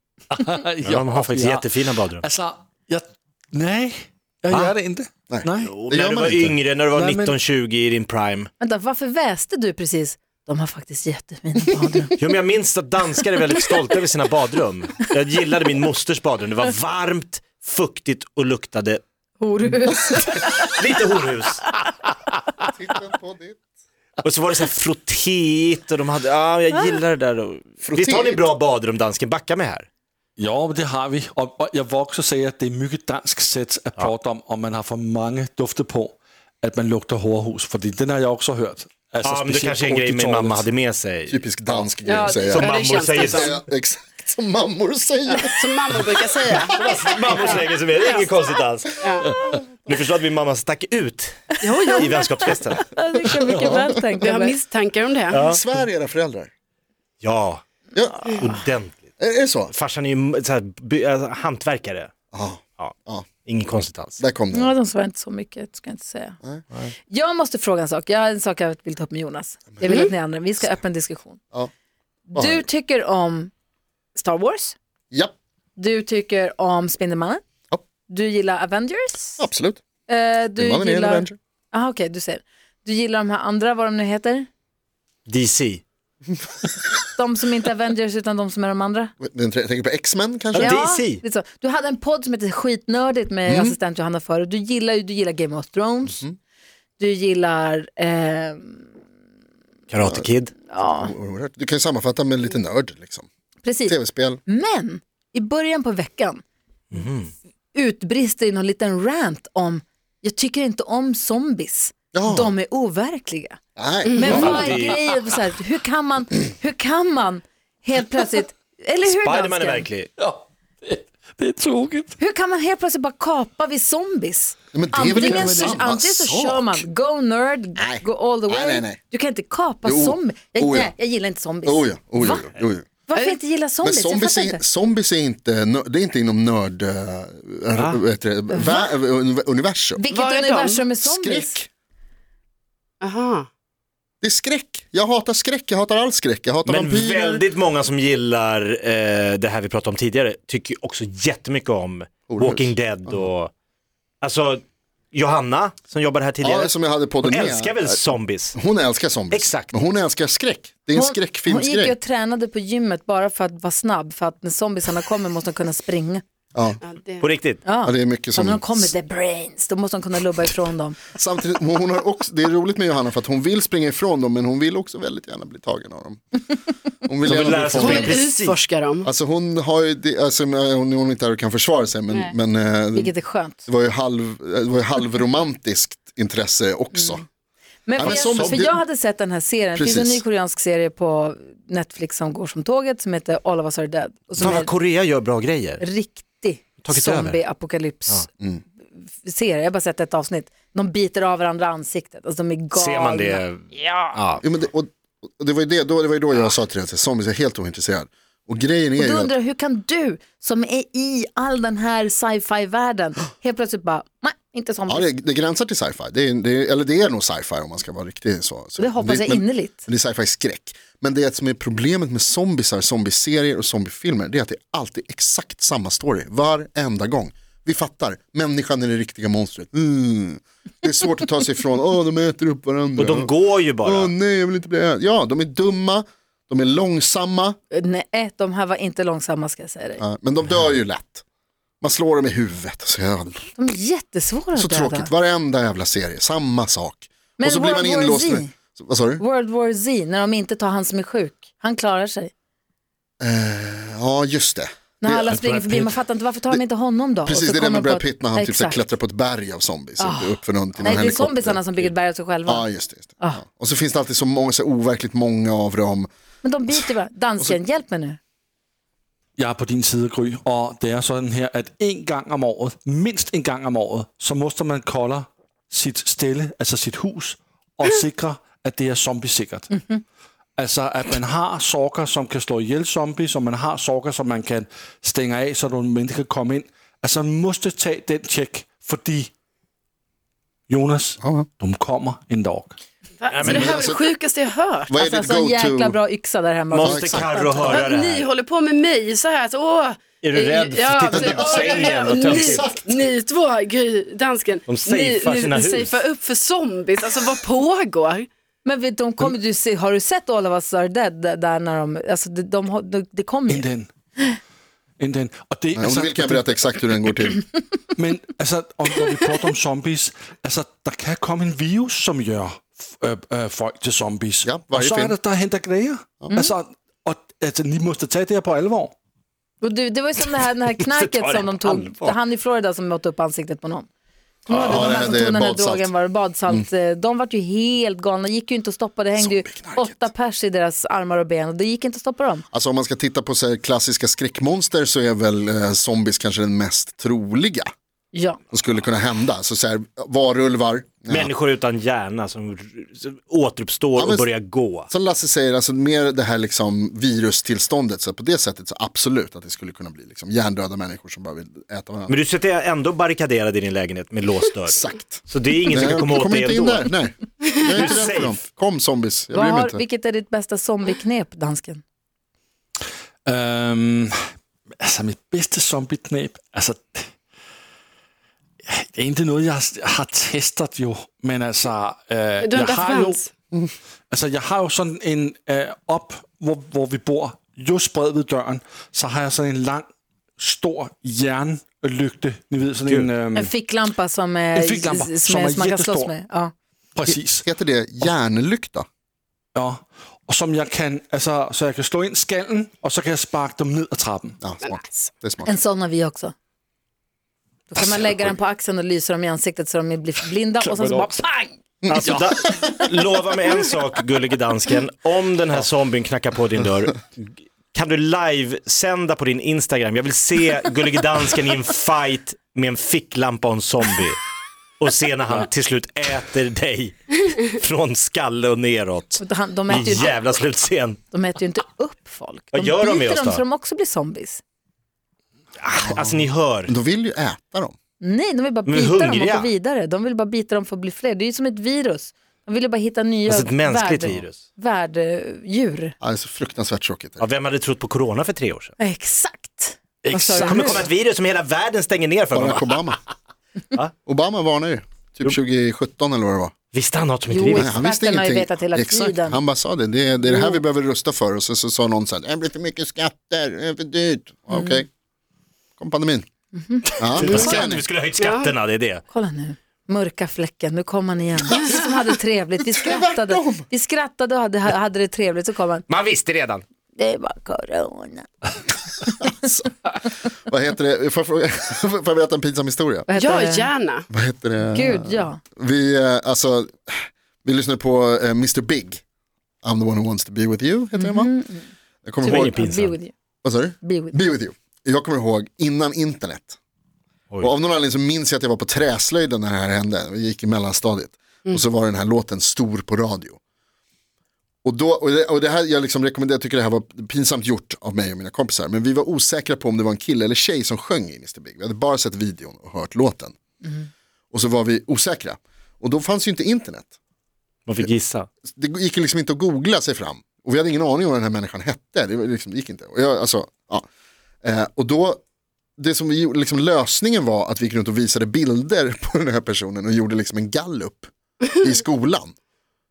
Ja, de har faktiskt ja. jättefina badrum. Alltså, jag, nej, jag gör det inte. Nej. Nej. när det gör du man var inte. yngre, när du var Nej, men- 19-20 i din prime. Vänta, varför väste du precis? De har faktiskt jättefina badrum. Jo, men jag minns att danskar är väldigt stolta över sina badrum. Jag gillade min mosters badrum. Det var varmt, fuktigt och luktade Horhus. lite horhus. Titta på ditt. Och så var det så här frottéigt och de hade, ja ah, jag gillar det där. Och... Visst har ni Frottéigt? bra badrum dansken, backa med här. Ja, men det har vi. Och, och jag vågar säga att det är mycket danskt sätt Ah. att prata om om man har för många dofter på att man luktar hårhus, för det den har jag också hört. Alltså, Ja, Ah, men det speciellt kanske är en på grej min 80-talet. mamma hade med sig. Typisk dansk grej Ja, att säga. Som det mammor känns säger. det som. så- Ja, Exakt, som mammor säger. Som mamma brukar säga. Mammor slänger sig med, det är inget konstigt alls. Ni förstår att min mamma stack ut i vänskapsfesten. det kan jag mycket väl Vi tänka har mig. misstankar om det. Svär era föräldrar. Ja, Ja, ordentligt. är är det så? Farsan är ju så här, by- alltså, äh, hantverkare. Ja. Ja. ja. Inget konstigt alls. Där kom Ja, den. de svarar inte så mycket, ska jag inte säga. Jag måste fråga en sak. Jag har en sak jag vill ta upp med Jonas. Jag vill att ni andra, vi ska ha öppen diskussion. Ja. Du tycker om Star Wars, Ja, du tycker om Spindelmannen, Ja. du gillar Avengers, absolut. eh, Min man är du en gillar... Avenger. Aha, okej, du säger. Du gillar de här andra, vad de nu heter? DC. De som inte är Avengers utan de som är de andra? Den tre- Jag tänker på X-Men kanske? Ja. DC. lite så. Du hade en podd som hette Skitnördigt med Mm. assistent Johanna förut. Du gillar ju du gillar Game of Thrones. Du gillar, eh, Karate Kid. Oerhört. Du kan ju sammanfatta med lite nörd liksom. precis. Tv-spel. Men i början på veckan Mhm. utbrister i någon liten rant om jag tycker inte om zombies. Ja. De är overkliga. Nej. Men Ja. vad är det- grejen? Så här, hur, kan man, hur kan man helt plötsligt, eller hur Spiderman är dansken? verklig. Ja, det, det är tråkigt. Hur kan man helt plötsligt bara kapa vid zombies? Ja, men det är väl antingen, kanske så, samma antingen så sak. kör man go nerd, Nej. go all the way. Nej, nej, nej. Du kan inte kapa Jo. zombies. Jag, Oh, ja. nej, jag gillar inte zombies. Oh ja, oh ja, Va? jo, jo. Eh, Varför inte gilla Men zombies? jag zombies fattar inte. är, zombies är inte, nö- det är inte inom nörd, eh, Ah. vad heter det? Vä- uni- universum. Vilket Vad är de? universum är zombies? Skräck. Aha. Det är skräck. Jag hatar skräck, jag hatar all skräck. Jag hatar Men vampyrer. väldigt många som gillar eh, det här vi pratade om tidigare tycker ju också jättemycket om Horhus. Walking Dead och alltså Johanna som jobbade här tidigare. Ja, som jag hade podden hon med. älskar väl zombies? Hon älskar zombies. Exakt. Men hon älskar skräck. Det är en Hon, hon gick ju skräckfilmsgrej. och tränade på gymmet bara för att vara snabb, för att när zombiesarna kommer måste de kunna springa. Ja, det... På riktigt? Ja, det är mycket Så när de som... kommer, the brains, då måste de kunna lubba ifrån dem. Samtidigt, men hon har också, det är roligt med Johanna för att hon vill springa ifrån dem men hon vill också väldigt gärna bli tagen av dem. Hon vill, gärna lära bli sig Hon fångad. springa. vill Precis. utforska dem. Alltså hon har ju, det- alltså, hon, hon är inte här och kan försvara sig men, men eh, Vilket är skönt. det var ju, halv, eh, det var ju halvromantiskt intresse också. Men Ja, för, men jag, zombies- för jag hade sett den här serien, det finns en Precis. ny koreansk serie på Netflix som går som tåget som heter All of us are dead. Och som Fan är vad Korea gör bra grejer. riktig Tagit över. zombie-apokalyps-serie. Jag har bara sett ett avsnitt. De biter av varandra ansiktet. Alltså de är galna. Ser man det? Ja. Ja, men det, och, och det, var ju det, då, det var ju då jag sa till dig att zombies är helt ointresserad. Och grejen är Och ju då att undrar jag, hur kan du som är i all den här sci-fi-världen helt plötsligt bara, nej, inte Ja, zombies. det, det gränsar till sci-fi. Det är, det är, eller det är nog sci-fi om man ska vara riktig så. så Det hoppas jag men- innerligt. men Det är sci-fi skräck. Men det som är problemet med zombiesar, zombieserier och zombiefilmer det är att det är alltid exakt samma story varenda gång. Vi fattar, människan är det riktiga monstret. Mm. Det är svårt att ta sig ifrån, åh de äter upp varandra. Och de går ju Åh bara. nej, jag vill inte bli äten. Ja, de är dumma, de är långsamma, Nej, de här var inte långsamma ska jag säga dig. ja, men de dör ju lätt. Man slår dem i huvudet. Så, ja, De är jättesvåra så att döda. tråkigt, varenda jävla serie, samma sak. Men och så blir man World War inlåst. Z? Mm. med- Så- Vad sa du? World War Z, när de inte tar han som är sjuk. Han klarar sig. Ja, just det. När alla springer Brad förbi, Pitt. man fattar inte varför tar de inte honom då? Och Precis, så det är det kommer med de på Brad att- Pitt när han typ så här Exakt. Ah. klättrar på ett berg av zombies. Oh. Upp för någon, till någon Nej, det är helikopter. zombiesarna som Ah. bygger ett berg åt sig själva. Ja, just det. Just det. Ja. Och så finns det alltid så många, så här overkligt många av dem. Men de biter bara. Dansken, hjälp mig nu. Jeg er på din side, Gry, og det er sådan her, at en gang om året, mindst en gang om året, så måste man kolde sit stille, altså sit hus, og sikre, at det er zombiesikkert. Altså, at man har sokker, som kan slå ihjel zombies, og man har sokker, som man kan stænge af, så nogle mennesker kan komme ind. Altså, man måste tage den tjek, fordi Jonas, de kommer en dag. Alltså, det här var det sjukaste jag hört. Vad är Alltså, en ditt jäkla go-to? bra yxa där hemma. Ja, Måste exakt. Carro höra det Ni här? håller på med mig så här. Så, åh, Är du rädd? Ja, alltså, Tittar du på åh, sängen och ni, tömt? ni två, Gry, dansken, De safear ni, sina ni hus. safear upp för zombies. Alltså vad pågår? Men vet, de kommer, du, se- har du sett All of us are dead? Där där när de, alltså, de, de, har- de, det kommer ju. Inden. Inden. Og det, Om du vill kan jeg berätta exakt hur den går till. Men altså, om, når vi prater om zombies, altså, der kan komme en virus, som gør øh, øh, folk til zombies. Ja, hvor er og det så er fint. det, der henter græger. Altså, og altså, ni måste tage det her på alvor. Och du, det var ju som det här, det här knarket Ta det som de tog, allvar. han i Florida som åt upp ansiktet på någon. Kommer du ihåg Ja, det? de det- här som det är tog den här badsalt. Mm. drogen, var det badsalt, eh, de vart ju helt galna, gick ju inte att stoppa, det hängde ju åtta pers i deras armar och ben och det gick inte att stoppa dem. Alltså om man ska titta på så här, klassiska skräckmonster så är väl eh, zombies kanske den mest troliga. Ja. som skulle kunna hända. Så, så här, varulvar. Ja. Människor utan hjärna som r- som återuppstår men- och börjar gå. Som Lasse säger, alltså mer det här liksom virustillståndet, så på det sättet så absolut att det skulle kunna bli liksom hjärndöda människor som bara vill äta varandra. Men du sitter ändå barrikaderad i din lägenhet med låst dörr. Exakt. Så det är ingen som Nej, kan komma jag åt kommer dig inte in ändå. där, nej. Jag är inte rädd för dem. safe. Kom zombies, jag Vad bryr mig har, inte. Mm. vilket är ditt bästa zombieknep, dansken? Øhm, altså mit bedste zombie-knæb, altså, det er ikke noget, jeg har testet jo, men altså, Du øh, har jeg, inte har haft jo, chans. altså jeg har jo sådan en, øh, op hvor, hvor vi bor, just bred ved døren, så har jeg sådan en lang, stor jernlygte, ni ved, sådan en, øh, øhm, En ficklampa som, är, En ficklampa som, som är som man kan slåss jättestor. med. Ja. præcis. Heter det hjärnlykta? Ja. Og som jeg kan, altså, så jeg kan slå ind skallen, og så kan jeg sparke dem ned ad trappen. Ja, smart. Det är smart. En sån har vi också. Då kan Alltså, man lägga den på axeln och lysa dem i ansiktet så de blir blinda och sen så bara pang! Alltså, da, lova mig en sak, gullige dansken. Om den här zombien knackar på din dörr, kan du livesända på din Instagram? Jag vill se gullige dansken i en fight med en ficklampa och en zombie. Och se när han till slut äter dig från skalle och neråt. Och han- De I äter, ju, jävla slutscen. de äter ju inte upp folk. De Vad gör de med biter oss dem då? så de också blir zombies. Alltså ni hör. Men de vill ju äta dem. Nej, de vill bara Men bita dem och hungriga. gå vidare. De vill bara bita dem för att bli fler. Det är ju som ett virus. De vill ju bara hitta nya Alltså ett mänskligt värd- virus. värddjur. Ja, det är så fruktansvärt tråkigt. Ja, vem hade trott på corona för tre år sedan? Exakt. Vad sa du Det kommer nu? komma ett virus som hela världen stänger ner för. Va? Barack Obama. Obama varnar ju, typ 2017 eller vad det var. Visste han något som inte Jo, vi Nej, visste? han visste Experterna har ju ingenting. vetat hela Exakt. tiden. Mm. Han bara sa det, det är det, är det här vi behöver rusta för. Och så, så sa någon så här, det blir för mycket skatter, det är för dyrt. Ja, Mm. Okej, kom pandemin. Mm-hmm. Ja, Vad det ser skatt- ni. Vi skulle ha höjt skatterna, det är det. Kolla nu, mörka fläcken, nu kom han igen. Vi som hade trevligt, vi skrattade, vi skrattade och hade, hade det trevligt, så kom han. Man visste redan. Det var corona. Vad heter det, får jag, fråga- får jag berätta en pinsam historia? Vad heter Ja, det? gärna. Vad heter det? Gud, ja. Vi, eh, alltså, vi lyssnade på eh, Mr Big, I'm the one who wants to be with you, heter den va? Mm-hmm. Jag kommer Tyvärr. ihåg, Be Pinsamt. with you. vad sa du? Be with you. Be with you. Jag kommer ihåg innan internet. Oj. Och av någon anledning så minns jag att jag var på träslöjden när det här hände. Vi gick i mellanstadiet. Mm. Och så var den här låten stor på radio. Och, då, och, det, och det här, jag liksom rekommenderar, jag tycker det här var pinsamt gjort av mig och mina kompisar. Men vi var osäkra på om det var en kille eller tjej som sjöng i Mr Big. Vi hade bara sett videon och hört låten. Mm. Och så var vi osäkra. Och då fanns ju inte internet. Man fick gissa. Det gick ju liksom inte att googla sig fram. Och vi hade ingen aning om vad den här människan hette. Det, var liksom, det gick inte. Och, jag, alltså, ja. eh, och då, det som vi gjorde, liksom lösningen var att vi gick runt och visade bilder på den här personen och gjorde liksom en gallup i skolan.